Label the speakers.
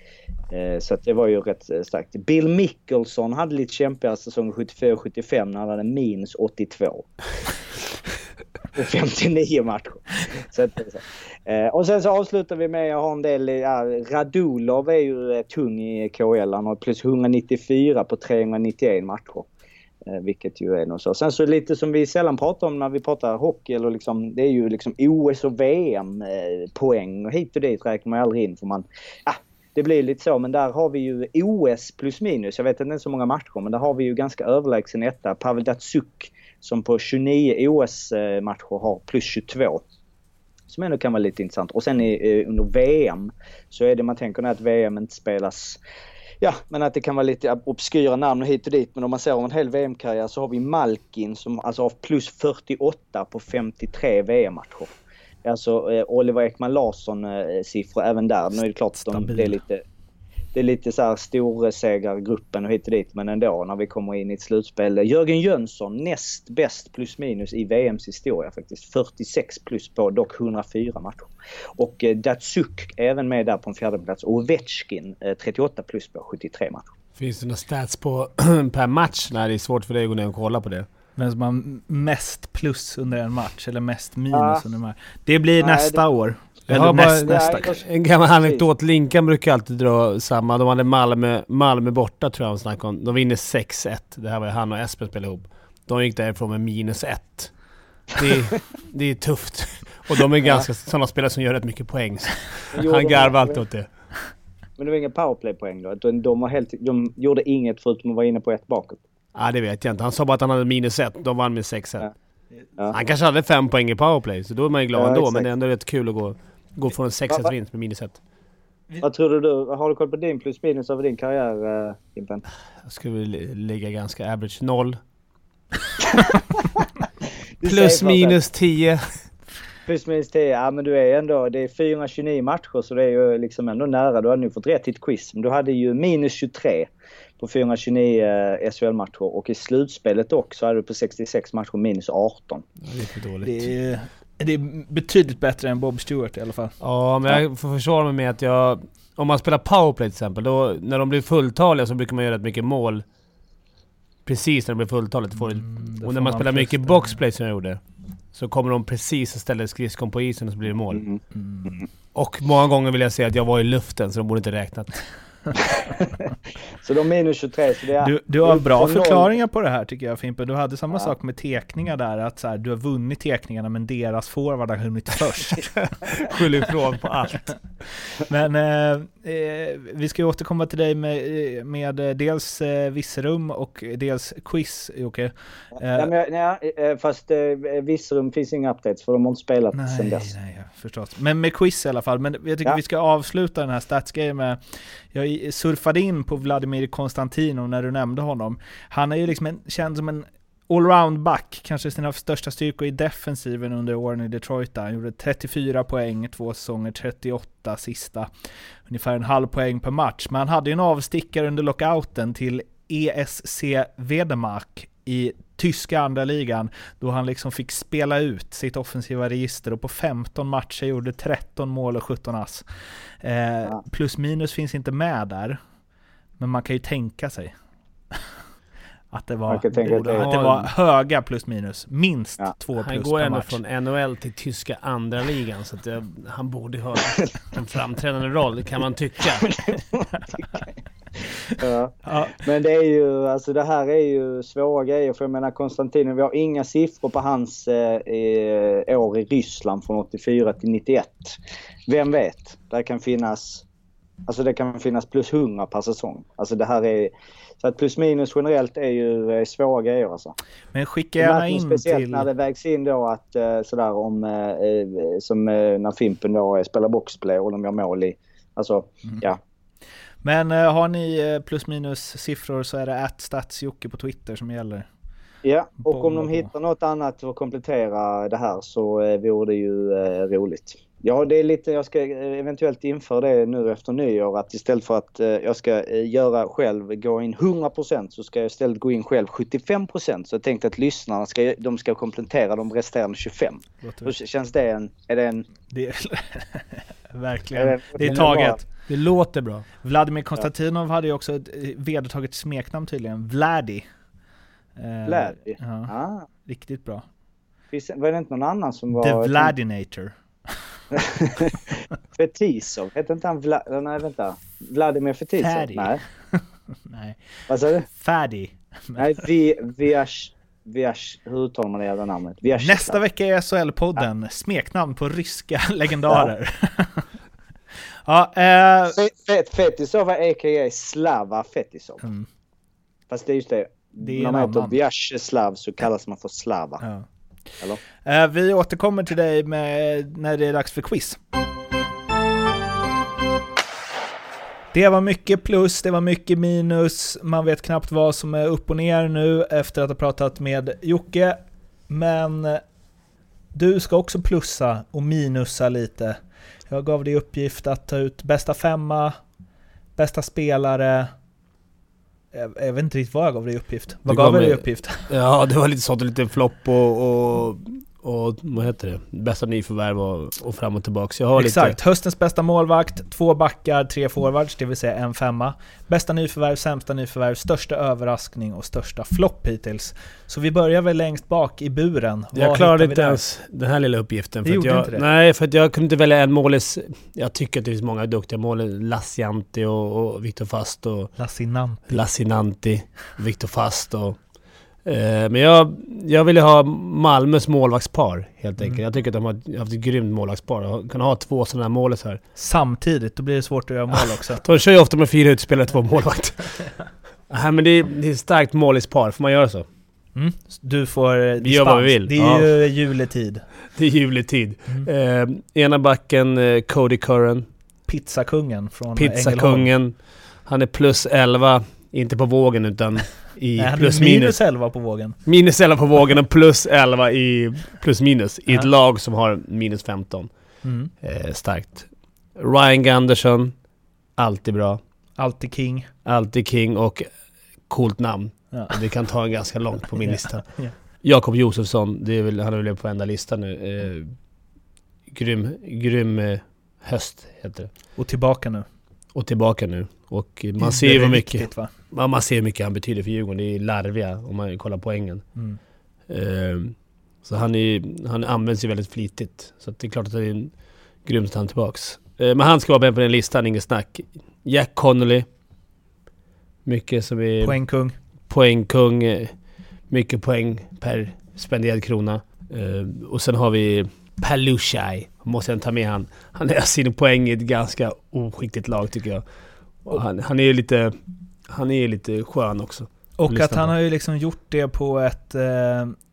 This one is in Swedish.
Speaker 1: Eh, Så att det var ju rätt eh, starkt. Bill Mickelson hade lite kämpigare säsong 74-75 när han hade minus 82. På 59 matcher. Så. Eh, och sen så avslutar vi med att ha en del, ja, Radulov är ju tung i KL. Han har plus 194 på 391 matcher. Vilket ju är något så. Sen så lite som vi sällan pratar om när vi pratar hockey eller liksom, det är ju liksom OS och VM poäng och hit och dit räknar man aldrig in för man, ah, det blir lite så men där har vi ju OS plus minus. Jag vet inte så många matcher men där har vi ju ganska överlägsen etta. Pavel Datsuk som på 29 OS-matcher har plus 22 som ändå kan vara lite intressant. Och sen i, eh, under VM så är det man tänker nu att VM inte spelas Ja, men att det kan vara lite obskyra namn och hit och dit. Men om man ser om en hel VM-karriär så har vi Malkin som alltså har plus 48 på 53 VM-matcher. Alltså eh, Oliver Ekman Larsson eh, siffror även där. Nu är det klart att de, det är lite det är lite så här storsegargruppen och hit och dit. Men ändå när vi kommer in i ett slutspel. Jörgen Jönsson näst bäst plus minus i VMs historia faktiskt. 46 plus på dock 104 matcher. Och eh, Datsuk även med där på en fjärde plats. Och Ovechkin eh, 38 plus på 73 matcher.
Speaker 2: Finns det några stats på per match? Nej, det är svårt för dig att gå ner och kolla på det.
Speaker 3: Vem som har mest plus under en match eller mest minus
Speaker 1: Ja.
Speaker 3: under en match. Det blir
Speaker 1: Nej,
Speaker 3: nästa
Speaker 1: det-
Speaker 3: år.
Speaker 2: Jag har bara-
Speaker 3: näst, nästa kanske.
Speaker 2: En gammal anekdot. Linkan brukar alltid dra samma. De hade Malmö, Malmö borta tror jag de snackade om. De vinner 6-1. Det här var ju han och Espen spelade ihop. De gick därifrån med minus 1. Det, är- det är tufft. Och de är ganska sådana spelare som gör rätt mycket poäng. Han garvar alltid åt det.
Speaker 1: Men det var inga powerplay-poäng då? De, de, helt, de gjorde inget förutom att vara inne på ett bakåt.
Speaker 2: Ja, det vet jag inte. Han sa bara att han hade minus 1. De vann med 6-1.
Speaker 1: Ja. Ja.
Speaker 2: Han kanske hade fem poäng i powerplay, så då är man ju glad
Speaker 1: Ja,
Speaker 2: ändå.
Speaker 1: exakt.
Speaker 2: Men det är ändå rätt kul att gå, gå från en 6
Speaker 1: Va- va-
Speaker 2: vinst med minus 1.
Speaker 1: Vad tror du? Har du koll på din plus minus över din karriär, uh, Impen?
Speaker 2: Jag skulle väl ligga ganska average 0.
Speaker 1: Du
Speaker 2: Plus minus 10.
Speaker 1: Plus minus 10. Ja men du är ändå, det är 429 matcher så det är ju liksom ändå nära. Du hade nu fått rätt i ett quiz. Men du hade ju minus 23 på 429 eh, SHL-matcher och i slutspelet också hade du på 66 matcher minus 18.
Speaker 2: Ja, det är för dåligt.
Speaker 3: Det är, det är betydligt bättre än Bob Stewart i alla fall.
Speaker 2: Ja, men jag får försvara mig med att jag... Om man spelar powerplay till exempel, då när de blir fulltaliga så brukar man göra rätt mycket mål. Precis när de blir fulltaliga. Får
Speaker 3: Mm,
Speaker 2: och när man
Speaker 3: man
Speaker 2: spelar mycket boxplay som jag gjorde, så kommer de precis och ställer skridskon på isen och så blir det mål.
Speaker 1: Mm.
Speaker 3: Mm.
Speaker 2: Och många gånger vill jag säga att jag var i luften så de borde inte räknat.
Speaker 1: så de minus 23. Så det är,
Speaker 3: Du, du har bra förklaringar på det här tycker jag Fimpen. Du hade samma
Speaker 1: Ja.
Speaker 3: sak med tekningar där, att så här, du har vunnit tekningarna men deras forward har hunnit först.
Speaker 2: Skyller ifrån på allt.
Speaker 3: Men eh, eh, vi ska ju återkomma till dig med, eh, med eh, dels eh, Visserum och dels quiz Jocke.
Speaker 1: Ja,
Speaker 3: Eh,
Speaker 1: men, nej, eh, fast eh, Virserum finns inga updates för de har inte spelat sedan
Speaker 3: Nej,
Speaker 1: dess.
Speaker 3: nej, ja, förstås. Men med quiz i alla fall. Men jag tycker
Speaker 1: Ja.
Speaker 3: vi ska avsluta den här statsgrejen med... Jag surfade in på Vladimir Konstantino när du nämnde honom. Han är ju liksom en, känd som en allround-back, kanske sina största styrkor i defensiven under åren i Detroit. Där. Han gjorde 34 poäng, två säsonger, 38 sista. Ungefär en halv poäng per match. Men han hade ju en avstickare under lockouten till ESC Wedemark i tyska andra ligan då han liksom fick spela ut sitt offensiva register och på 15 matcher gjorde 13 mål och 17 ass. Eh,
Speaker 1: Ja.
Speaker 3: Plus minus finns inte med där, men man kan ju tänka sig att det var, att
Speaker 1: det-
Speaker 3: var höga plus minus. Minst
Speaker 1: Ja.
Speaker 3: två
Speaker 2: Han
Speaker 3: plus
Speaker 2: går
Speaker 3: per
Speaker 2: ändå
Speaker 3: match.
Speaker 2: från NHL till tyska andra ligan så att det, han borde ha en framträdande roll kan man tycka.
Speaker 1: Ja.
Speaker 3: Ja,
Speaker 1: Men det är ju, alltså det här är ju svåra grejer för jag menar Konstantin, vi har inga siffror på hans eh, eh, år i Ryssland från 84 till 91. Vem vet? Det kan finnas, alltså det kan finnas plus 100 per säsong. Alltså det här är, så att plus minus generellt är ju eh, svåra grejer alltså.
Speaker 3: men skicka gärna in
Speaker 1: speciellt
Speaker 3: till...
Speaker 1: när det vägs in då att eh, sådär om, som när Fimpen då spelar boxplay och de gör mål i, alltså
Speaker 3: Mm.
Speaker 1: ja.
Speaker 3: Men eh, har ni eh, plus minus siffror så är det att statsjocke på Twitter som gäller.
Speaker 1: Ja, och om de hittar något annat för att komplettera det här så eh, vore det ju eh, roligt. Ja, det är lite, jag ska eh, eventuellt införa det nu efter nyår att istället för att eh, jag ska göra själv, gå in 100% så ska jag istället gå in själv 75%. Så jag tänkte att lyssnarna ska, de ska komplettera de resterande 25.
Speaker 3: Låter-
Speaker 1: Hur känns det? En, är det en...
Speaker 3: Det är,
Speaker 1: Är
Speaker 3: verkligen.
Speaker 1: det-
Speaker 3: Det är
Speaker 1: är
Speaker 3: taget.
Speaker 2: Det låter bra.
Speaker 3: Vladimir Konstantinov hade ju också ett eh, vedertaget smeknamn tydligen. Vladi. Eh,
Speaker 1: Vladi?
Speaker 3: Ja,
Speaker 1: Ah,
Speaker 3: riktigt bra.
Speaker 1: finns, var det inte någon annan som var...
Speaker 3: The Vladinator.
Speaker 1: Fetisov, hette inte han Vla... Nej, vänta. Vladimir Fetisov?
Speaker 3: Färdig.
Speaker 1: Nej.
Speaker 3: Nej.
Speaker 1: Vad sa du?
Speaker 3: Fadi.
Speaker 1: Nej, vi, Viash, Viash, hur uttalar man det jävla namnet? Viash,
Speaker 3: Nästa vecka i SHL-podden, smeknamn på ryska legendarer. ja, eh,
Speaker 1: Fe- Fe- Fetisov var a.k.a. Slava Fetisov.
Speaker 3: mm,
Speaker 1: Fast det är just det.
Speaker 3: Det är
Speaker 1: När man heter. Vyacheslav så kallas man för Slava.
Speaker 3: ja.
Speaker 1: Eller?
Speaker 3: Eh, vi återkommer till dig med, när det är dags för quiz. Det var mycket plus, det var mycket minus, man vet knappt vad som är upp och ner nu efter att ha pratat med Jocke. Men eh, du ska också plussa och minusa lite. Jag gav dig uppgift att ta ut bästa femma, bästa spelare. Jag, jag vet inte riktigt vad jag gav dig uppgift. Vad
Speaker 2: Du
Speaker 3: gav
Speaker 2: gav
Speaker 3: jag dig uppgift?
Speaker 2: Ja, det var lite sånt, lite flopp och, och, och vad heter det? Bästa nyförvärv och, och fram och tillbaka. Så jag har
Speaker 3: Exakt,
Speaker 2: lite...
Speaker 3: höstens bästa målvakt, två backar, tre forwards, det vill säga en femma. Bästa nyförvärv, sämsta nyförvärv, största överraskning och största flopp hittills. Så vi börjar väl längst bak i buren.
Speaker 2: Jag
Speaker 3: Vad
Speaker 2: klarade inte ens den här lilla uppgiften. För att
Speaker 3: gjorde
Speaker 2: jag,
Speaker 3: inte det?
Speaker 2: Nej, för jag kunde inte välja en målis. Jag tycker att det finns många duktiga mål. Lascianti och, och Viktor Fast och
Speaker 3: Lassinanti.
Speaker 2: Lassinanti, Viktor Fast och... Eh, men jag, jag ville ha Malmös målvaktspar helt enkelt.
Speaker 3: Mm.
Speaker 2: Jag tycker att de har haft ett grymt målvaktspar. Och Kan ha två sådana här målis här.
Speaker 3: Samtidigt, då blir det svårt att göra mål också.
Speaker 2: De kör ju ofta med fyra utspelare, två målvakt. Nej men det är, det är ett starkt målispar, får man göra så?
Speaker 3: Mm. Du får eh,
Speaker 2: Vi gör vad vi vill.
Speaker 3: Det är
Speaker 2: Ja.
Speaker 3: ju juletid.
Speaker 2: Det är juletid.
Speaker 3: Mm.
Speaker 2: Eh, ena backen, eh, Cody Curran.
Speaker 3: Pizzakungen från.
Speaker 2: Pizzakungen. Han är plus 11, inte på vågen utan i
Speaker 3: Nej,
Speaker 2: plus
Speaker 3: minus
Speaker 2: minus.
Speaker 3: 11 på vågen.
Speaker 2: Minus 11 på vågen och plus 11 i plus minus. I ett lag som har minus 15.
Speaker 3: Mm.
Speaker 2: Eh, starkt. Ryan Gunderson. Alltid bra.
Speaker 3: Alltid king.
Speaker 2: Alltid king och coolt namn.
Speaker 3: Ja.
Speaker 2: Det kan ta en ganska långt på min lista.
Speaker 3: ja.
Speaker 2: Jakob Josefsson, det är väl, han är väl på enda listan nu. Eh, grym, grym eh, höst heter det.
Speaker 3: Och tillbaka nu.
Speaker 2: Och tillbaka nu. Och man ser ju mycket,
Speaker 3: Viktigt, va?
Speaker 2: man ser hur mycket han betyder för Djurgården. Det är larviga om man kollar poängen.
Speaker 3: Mm.
Speaker 2: Eh, så han, är, han används ju väldigt flitigt. Så det är klart att det är en grymt att han är tillbaks. Eh, men han ska vara med på den listan, inget snack. Jack Connolly. Mycket som är
Speaker 3: Poängkung.
Speaker 2: poängkung. eh, Mycket poäng per spenderad krona. Eh, och sen har vi Palushai. Måste jag ta med han. Han är sin poäng i ett ganska oskickligt lag tycker jag. Han, han är ju lite... Han är lite skön också.
Speaker 3: Och att han har ju liksom gjort det på ett... Eh,